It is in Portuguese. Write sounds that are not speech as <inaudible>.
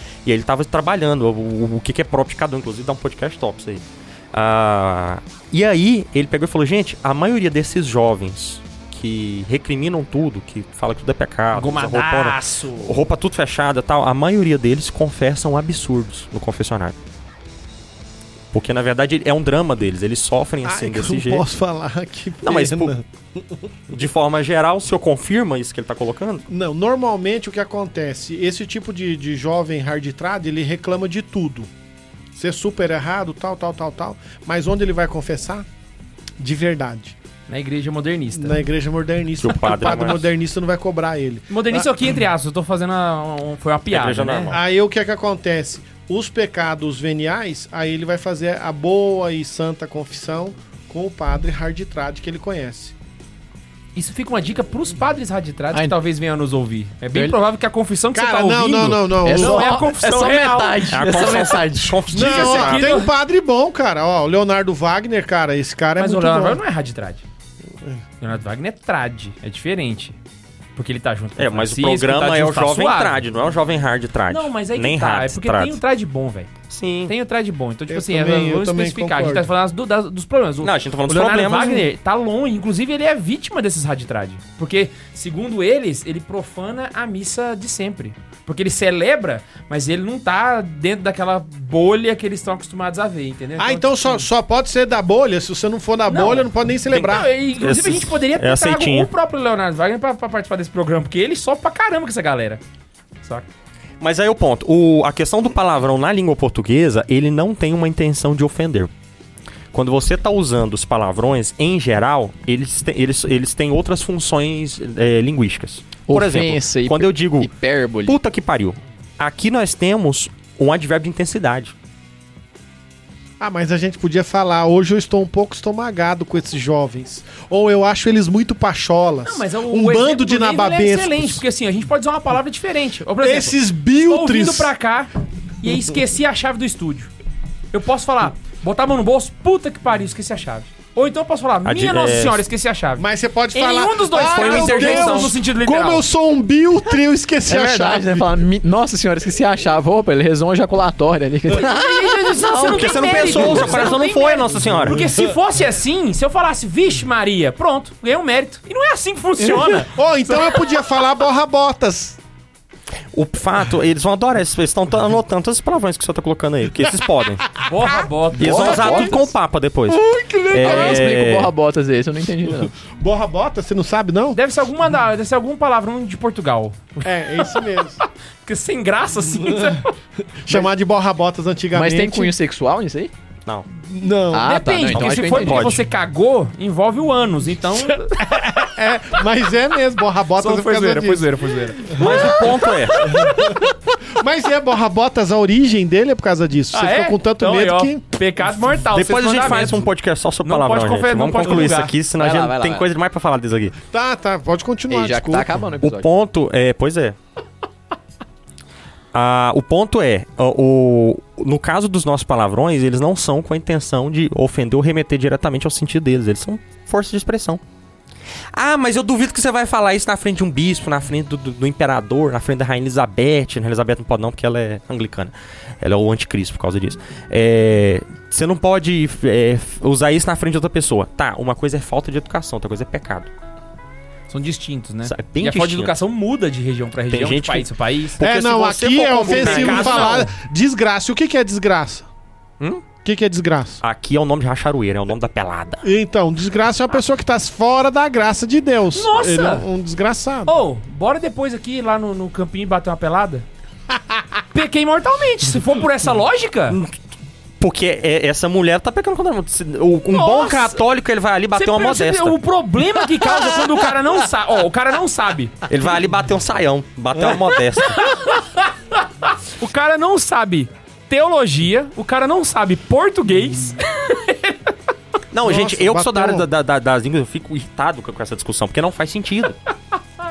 E aí ele tava trabalhando o, o- o que, que é próprio de cada um, inclusive dá um podcast top isso aí. Ah, e aí ele pegou e falou: gente, a maioria desses jovens que recriminam tudo, que fala que tudo é pecado, usa roupa, né, Gomadaço. roupa tudo fechada e tal, a maioria deles confessam absurdos no confessionário. Porque, na verdade, ele- é um drama deles. Eles sofrem assim Ai, que eu desse não jeito. posso falar <laughs> que Não, mas, pena. pô, De forma geral, o senhor confirma isso que ele tá colocando? Não, normalmente o que acontece, esse tipo de, de jovem hardtrad, ele reclama de tudo. Ser super errado, tal, tal, tal, tal. Mas onde ele vai confessar? De verdade. Na igreja modernista. Na igreja modernista. Né? Que o padre é mais- modernista não vai cobrar ele. Modernista aqui, entre aspas, eu tô fazendo a- um- foi uma piada, igreja né? normal. Aí o que é que acontece? Os pecados veniais, aí ele vai fazer a boa e santa confissão com o padre hardtrad que ele conhece. Isso fica uma dica pros padres raditrados Ai, que talvez venham a nos ouvir. É bem ele- provável que a confissão que você tá Cara, não, ouvindo... não, não, não. É Os- Não só, é a é confissão só real. metade. É a é só confissão- metade. Diga-se é Não, ó, aqui, tem não- um padre bom, cara. Ó, o Leonardo Wagner, cara, esse cara é Mas o muito Leonardo bom. Wagner não é raditrade. Leonardo Wagner é trad, é diferente. Porque ele tá junto com É, mas o Francisco, programa tá é o junto, tá jovem suave. trad, não é o jovem hard trad. Não, mas aí Nem que tá, é hard porque trad. tem o trad bom, velho. Sim. Tem o trad bom. Então, tipo Eu assim, também- é, eu vamos também especificar. A gente tá concordo. falando do- das- dos problemas. O, Não, a gente tá um- o falando dos Leonardo problemas. Wagner tá longe. Inclusive, ele é vítima desses raditrad. Porque, segundo eles, ele profana a missa de sempre. Porque ele celebra, mas ele não tá dentro daquela bolha que eles estão acostumados a ver, entendeu? assim, Ah, então só, só pode ser da bolha? Se você não for da é Não. bolha, não pode nem celebrar. Não, então, e, inclusive, a Esses- gente poderia ter é a trago seitinha. o próprio Leonardo Wagner pra, pra participar desse programa, porque ele sofre pra caramba com essa galera. Saca? Mas aí é o ponto. O- a questão do palavrão na língua portuguesa, ele não tem uma intenção de ofender. Quando você tá usando os palavrões, em geral, eles, te- eles, eles têm outras funções é, linguísticas. Por Ofensa, exemplo, hiper- quando eu digo Hipérbole. puta que pariu, aqui nós temos um advérbio de intensidade. Ah, mas a gente podia falar, hoje eu estou um pouco estomagado com esses jovens. Ou eu acho eles muito pacholas. Não, mas é o, um o exemplo bando de do Neiva, ele É nababescos. excelente, porque assim, a gente pode usar uma palavra diferente. Ou, por exemplo, esses tô vindo biltres. pra cá e esqueci a chave do estúdio. Eu posso falar, botar a mão no bolso, puta que pariu, esqueci a chave. Ou então eu posso falar, minha di- Nossa é- Senhora, esqueci a chave. Mas você pode Em falar. nenhum dos dois foi uma meu interjeição Deus, no sentido Como literal." eu sou um biltre, eu esqueci É a verdade, né? chave. Falar, "Mi- Nossa senhora, esqueci a chave. Opa, ele rezou uma ejaculatória <laughs> não ali. porque tem você não mérito, pensou, sua você coração não É tem foi, mérito. Nossa Senhora. Porque se fosse assim, se eu falasse, vixe Maria, pronto, ganhei um mérito. E não é assim que funciona. Ou então eu podia falar borra botas. O fato, eles vão adorar esses, eles estão t- anotando todos os palavrões que o senhor tá colocando aí, porque esses podem. Borra, bota. E eles vão usar tudo com o papa depois. É, Ui, que legal. Alguém explica o borra botas esse, eu não entendi ainda, não. <laughs> Borra botas? Você não sabe, não? Deve ser alguma, da- deve ser algum palavrão de Portugal. É, é isso mesmo. Porque sem graça, assim. <laughs> Chamar de borra botas antigamente. Mas tem cunho sexual nisso aí? Não. Não. Ah, tá, não, Depende, então porque acho que se eu for entendi. porque Pode. você cagou, envolve o ânus. Então. É, mas é mesmo, borra botas é por causa disso. zoeira, foi zoeira. Mas o ponto é, Mas é, Borra Botas, a origem dele é por causa disso. Você Ah, é? ficou com tanto Então, medo aí, ó, que. Pecado mortal. depois vocês a gente faz mandamentos. um podcast só sobre Não palavrão, pode gente. confer- não Vamos pode concluir isso divulgar. aqui, senão Vai a lá, gente vai lá, tem vai. coisa demais pra falar disso aqui. Tá, tá, pode continuar. Ei, já que desculpa. tá acabando o O episódio. ponto é, pois é. Ah, o ponto é, ó, o, no caso dos nossos palavrões, eles não são com a intenção de ofender ou remeter diretamente ao sentido deles, eles são força de expressão. Ah, mas eu duvido que você vai falar isso na frente de um bispo, na frente do, do- do imperador, na frente da rainha Elizabeth. A rainha Elizabeth não pode não, porque ela é anglicana. Ela é o anticristo por causa disso. É, você não pode é, usar isso na frente de outra pessoa. Tá, uma coisa é falta de educação, outra coisa é pecado. São distintos, né? Isso é bem e a falta de distinto. educação muda de região pra região, gente de país que- pra país. Porque é, se não, você aqui for é comparar- ofensivo Pecado, falar. Desgraça. E o que, que é desgraça? Hum? O que, que é desgraça? Aqui é o nome de racharoeira, é o nome da pelada. Então, desgraça é uma pessoa que tá fora da graça de Deus. Nossa! Oh, Ele é um um desgraçado. Ô, bora depois aqui lá no, no campinho bater uma <laughs> pelada? Pequei mortalmente. Se for por essa lógica, Porque é- essa mulher tá pecando contra a mulher. Se- o- Um bom Nossa! católico, ele vai ali bater você uma percebe modesta. o problema que causa quando o cara não sabe. Ó, o cara não sabe. Ele vai ali bater um saião, bater É. uma modesta. O cara não sabe teologia, o cara não sabe português. Não, Nossa, gente, eu que sou da área bateu. da- da- das línguas, eu fico irritado com com essa discussão, porque não faz sentido.